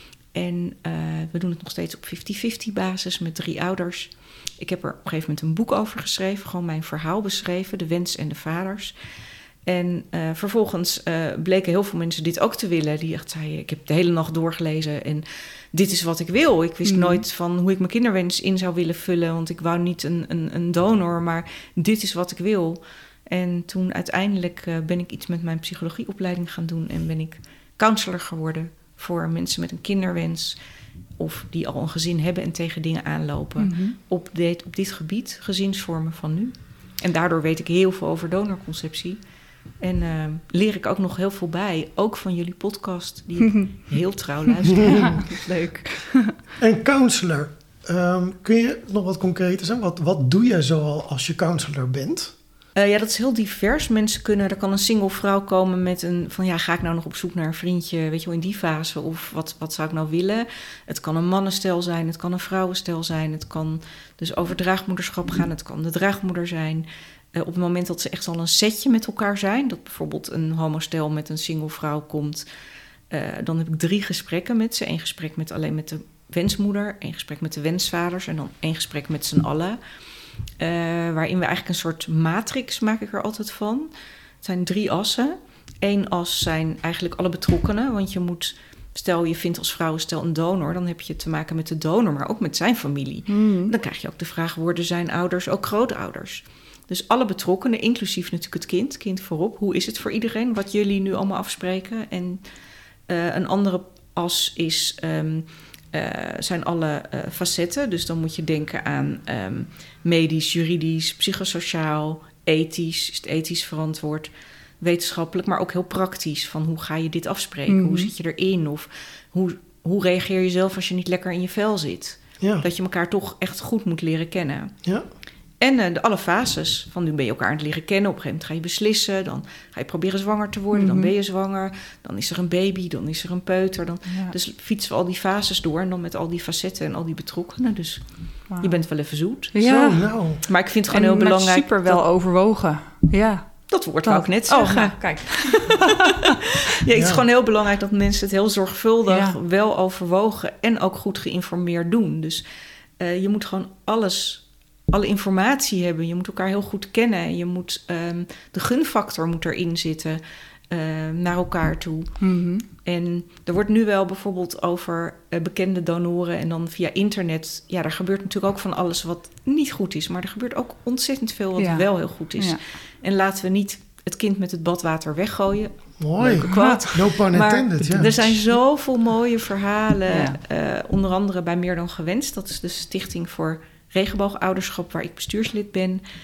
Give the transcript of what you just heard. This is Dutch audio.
En eh, we doen het nog steeds op 50-50 basis met drie ouders. Ik heb er op een gegeven moment een boek over geschreven. Gewoon mijn verhaal beschreven, de wens en de vaders. En eh, vervolgens eh, bleken heel veel mensen dit ook te willen. Die echt zeiden, ik heb de hele nacht doorgelezen en dit is wat ik wil. Ik wist Mhm. nooit van hoe ik mijn kinderwens in zou willen vullen. Want ik wou niet een, een, een donor, maar dit is wat ik wil. En toen uiteindelijk ben ik iets met mijn psychologieopleiding gaan doen. En ben ik counselor geworden voor mensen met een kinderwens. Of die al een gezin hebben en tegen dingen aanlopen. Mhm. Op, dit, op dit gebied, gezinsvormen van nu. En daardoor weet ik heel veel over donorconceptie. En eh, leer ik ook nog heel veel bij. Ook van jullie podcast, die ik heel trouw luister. Ja. Leuk. En counselor, ehm, kun je nog wat concreter zijn? Wat, wat doe jij zoal als je counselor bent? Eh, ja, dat is heel divers. Mensen kunnen, er kan een single vrouw komen met een van ja, ga ik nou nog op zoek naar een vriendje, weet je wel, in die fase, of wat, wat zou ik nou willen? Het kan een mannenstel zijn, het kan een vrouwenstel zijn, het kan dus over draagmoederschap gaan, het kan de draagmoeder zijn. Eh, op het moment dat ze echt al een setje met elkaar zijn, dat bijvoorbeeld een homostel met een single vrouw komt, eh, dan heb ik drie gesprekken met ze. Eén gesprek met alleen met de wensmoeder, één gesprek met de wensvaders en dan één gesprek met z'n allen. Eh, waarin we eigenlijk een soort matrix maak ik er altijd van. Het zijn drie assen. Eén as zijn eigenlijk alle betrokkenen, want je moet, stel je vindt als vrouwenstel een donor, dan heb je te maken met de donor, maar ook met zijn familie. Mhm. Dan krijg je ook de vraag: worden zijn ouders ook grootouders? Dus alle betrokkenen, inclusief natuurlijk het kind, kind voorop. Hoe is het voor iedereen? Wat jullie nu allemaal afspreken. En eh, een andere as is, ehm, eh, zijn alle eh, facetten. Dus dan moet je denken aan ehm, medisch, juridisch, psychosociaal, ethisch. Is het ethisch verantwoord? Wetenschappelijk, maar ook heel praktisch. Van hoe ga je dit afspreken? Mhm. Hoe zit je erin? Of hoe, hoe reageer je zelf als je niet lekker in je vel zit? Ja, Dat je elkaar toch echt goed moet leren kennen. ja. En eh, de alle fases. Van nu ben je elkaar aan het leren kennen. Op een gegeven moment ga je beslissen. Dan ga je proberen zwanger te worden. Dan Mhm. ben je zwanger. Dan is er een baby. Dan is er een peuter. Dan... Ja. Dus fietsen we al die fases door. En dan met al die facetten en al die betrokkenen. Dus je bent wel even zoet. Ja. Zo, nou. Maar ik vind het en gewoon heel belangrijk. super wel Dat, overwogen. Ja. dat woord wou ik net Oh, zeggen. nou, kijk. Ja, het is Ja. gewoon heel belangrijk dat mensen het heel zorgvuldig, Ja. wel overwogen en ook goed geïnformeerd doen. Dus eh, je moet gewoon alles, alle informatie hebben. Je moet elkaar heel goed kennen. Je moet, ehm, de gunfactor moet erin zitten ehm, naar elkaar toe. Mhm. En er wordt nu wel bijvoorbeeld over eh, bekende donoren en dan via internet. Ja, er gebeurt natuurlijk ook van alles wat niet goed is. Maar er gebeurt ook ontzettend veel wat Ja. wel heel goed is. Ja. En laten we niet het kind met het badwater weggooien. Mooi. Quote. No pun intended, ja. er zijn zoveel mooie verhalen. Ja. eh, onder andere bij Meer dan Gewenst. Dat is de stichting voor regenboogouderschap waar ik bestuurslid ben.